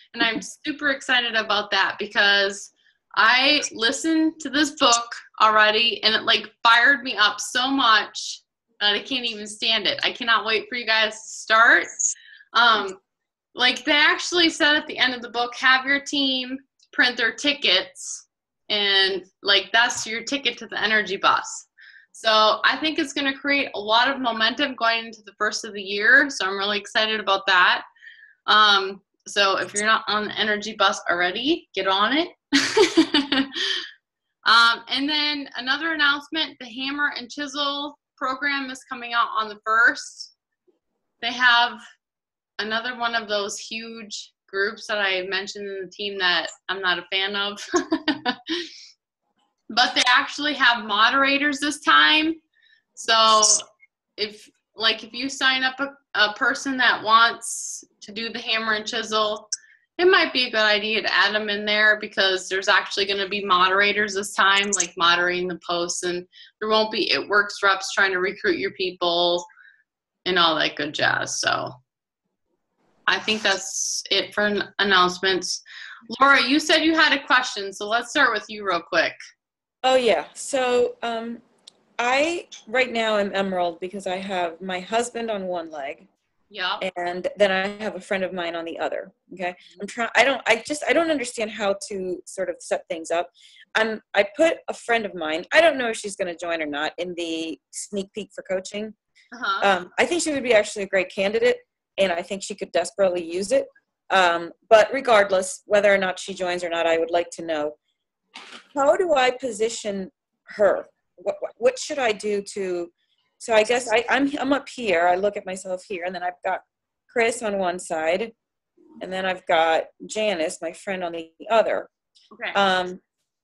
and I'm super excited about that because I listened to this book already and it like fired me up so much that I can't even stand it. I cannot wait for you guys to start. Um, like they actually said at the end of the book, have your team print their tickets and like that's your ticket to the energy bus. So I think it's going to create a lot of momentum going into the first of the year. So I'm really excited about that. Um, so if you're not on the energy bus already, get on it. um, and then another announcement the Hammer and Chisel program is coming out on the first. They have another one of those huge groups that I mentioned in the team that I'm not a fan of. but they actually have moderators this time. So if like if you sign up a, a person that wants to do the hammer and chisel, it might be a good idea to add them in there because there's actually going to be moderators this time, like moderating the posts, and there won't be it works reps trying to recruit your people and all that good jazz. So I think that's it for announcements. Laura, you said you had a question, so let's start with you real quick. Oh yeah. So um, I right now am Emerald because I have my husband on one leg. Yeah. And then I have a friend of mine on the other. Okay. I'm trying. I don't. I just. I don't understand how to sort of set things up. I'm. I put a friend of mine. I don't know if she's going to join or not in the sneak peek for coaching. Uh-huh. Um, I think she would be actually a great candidate, and I think she could desperately use it. Um, but regardless, whether or not she joins or not, I would like to know how do I position her? What, what should I do to? So I guess I, I'm I'm up here. I look at myself here, and then I've got Chris on one side, and then I've got Janice, my friend, on the other. Okay. Um,